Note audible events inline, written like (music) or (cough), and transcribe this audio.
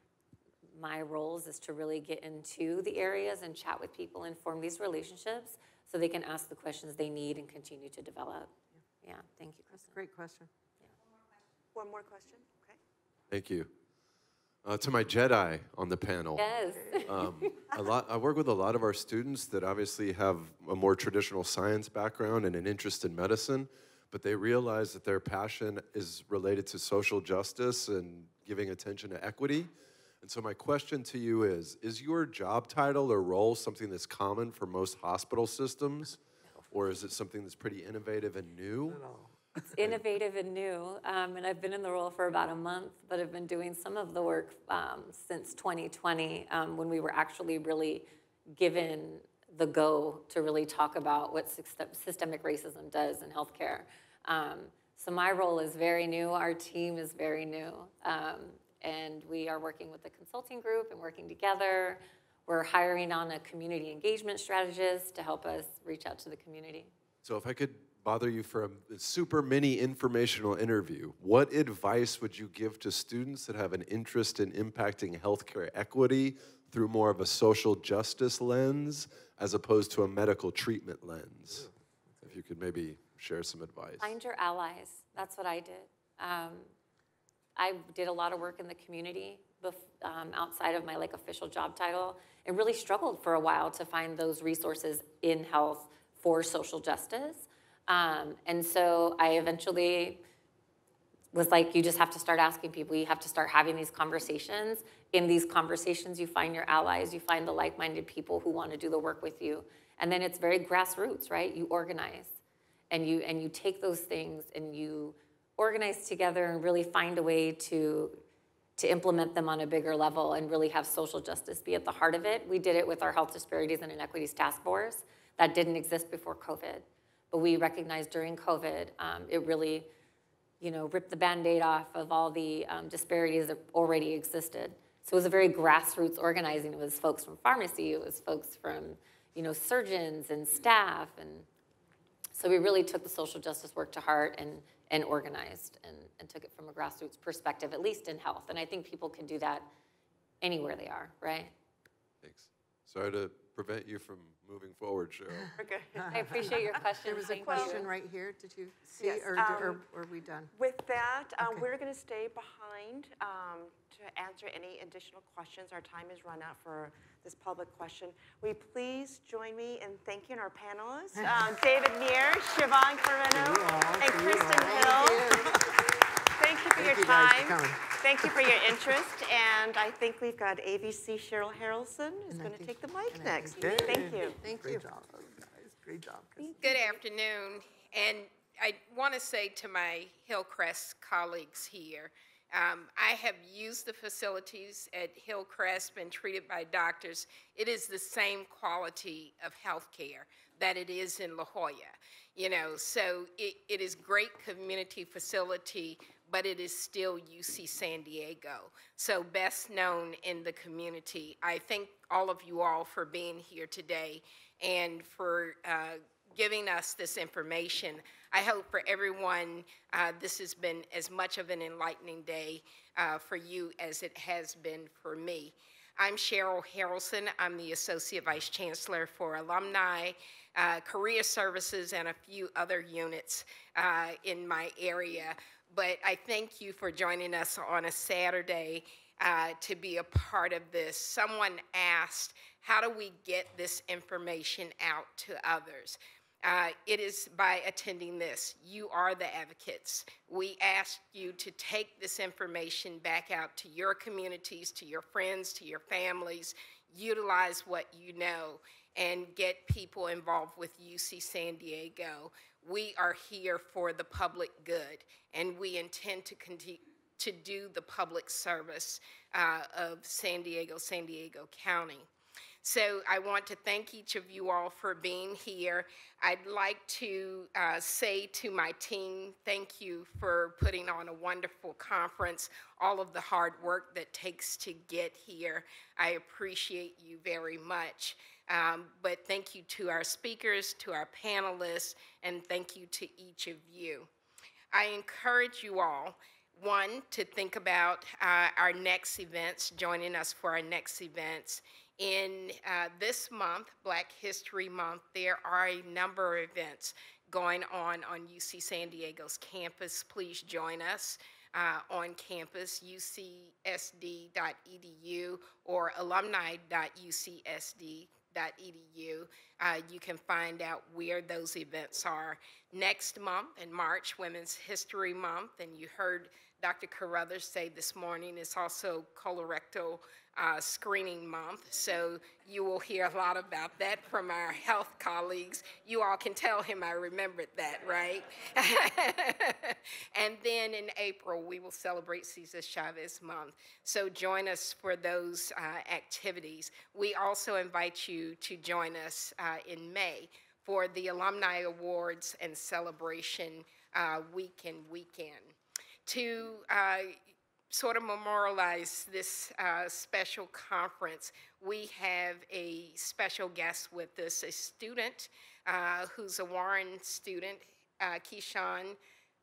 my roles is to really get into the areas and chat with people and form these relationships so they can ask the questions they need and continue to develop. Yeah, thank you, Kristin. Great question. One more question, okay? Thank you. Uh, to my Jedi on the panel, Yes. um, a lot, I work with a lot of our students that obviously have a more traditional science background and an interest in medicine, but they realize that their passion is related to social justice and giving attention to equity. And so, my question to you is Is your job title or role something that's common for most hospital systems? Or is it something that's pretty innovative and new? It's innovative and new, um, and I've been in the role for about a month, but I've been doing some of the work um, since 2020, um, when we were actually really given the go to really talk about what systemic racism does in healthcare. Um, so my role is very new. Our team is very new, um, and we are working with the consulting group and working together. We're hiring on a community engagement strategist to help us reach out to the community. So, if I could bother you for a super mini informational interview, what advice would you give to students that have an interest in impacting healthcare equity through more of a social justice lens as opposed to a medical treatment lens? If you could maybe share some advice. Find your allies. That's what I did. Um, I did a lot of work in the community bef- um, outside of my like official job title, and really struggled for a while to find those resources in health for social justice. Um, and so I eventually was like, you just have to start asking people. You have to start having these conversations. In these conversations, you find your allies, you find the like minded people who want to do the work with you. And then it's very grassroots, right? You organize and you, and you take those things and you organize together and really find a way to, to implement them on a bigger level and really have social justice be at the heart of it. We did it with our Health Disparities and Inequities Task Force. That didn't exist before COVID. But we recognized during COVID, um, it really you know, ripped the Band-Aid off of all the um, disparities that already existed. So it was a very grassroots organizing. It was folks from pharmacy, it was folks from, you know, surgeons and staff. And so we really took the social justice work to heart and, and organized and, and took it from a grassroots perspective, at least in health. And I think people can do that anywhere they are, right? Thanks. Sorry to prevent you from moving forward, Cheryl. We're good. I appreciate your question. There was a Thank you. question right here. Did you see, Yes, or, or um, or are we done? With that, uh, Okay. we're going to stay behind um, to answer any additional questions. Our time has run out for this public question. Will you please join me in thanking our panelists, um, (laughs) David Mier, Shivon Carreño, and Kristin Hill. Thank you for your you guys for time. Thank you for your interest. And I think we've got AVC Cheryl Harrelson is going to take the mic next. Thank you. Thank you. Great job, guys. Great job. Good afternoon, and I want to say to my Hillcrest colleagues here, um, I have used the facilities at Hillcrest, been treated by doctors. It is the same quality of healthcare that it is in La Jolla, you know. So it, it is great community facility, but it is still UC San Diego. So best known in the community. I thank all of you all for being here today and for uh, giving us this information. I hope for everyone, uh, this has been as much of an enlightening day uh, for you as it has been for me. I'm Cheryl Harrelson. I'm the Associate Vice Chancellor for Alumni, uh, Career Services, and a few other units uh, in my area. But I thank you for joining us on a Saturday uh, to be a part of this. Someone asked, how do we get this information out to others? Uh, it is by attending this. You are the advocates. We ask you to take this information back out to your communities, to your friends, to your families. Utilize what you know and get people involved with UC San Diego. We are here for the public good, and we intend to continue to do the public service uh, of San Diego, San Diego County. So I want to thank each of you all for being here. I'd like to uh, say to my team, thank you for putting on a wonderful conference, all of the hard work that takes to get here. I appreciate you very much. Um, but thank you to our speakers, to our panelists, and thank you to each of you. I encourage you all, one, to think about uh, our next events, joining us for our next events. In uh, this month, Black History Month, there are a number of events going on on UC San Diego's campus. Please join us uh, on campus, ucsd.edu or Uh, you can find out where those events are. Next month in March, Women's History Month, and you heard Dr. Carruthers say this morning, it's also colorectal uh, screening month, so you will hear a lot about that from our health colleagues. You all can tell him I remembered that, right? (laughs) and then in April, we will celebrate Cesar Chavez Month. So join us for those uh, activities. We also invite you to join us uh, in May for the Alumni Awards and Celebration uh, Week and Weekend. To uh, sort of memorialize this uh, special conference, we have a special guest with us, a student uh, who's a Warren student, uh, Keyshawn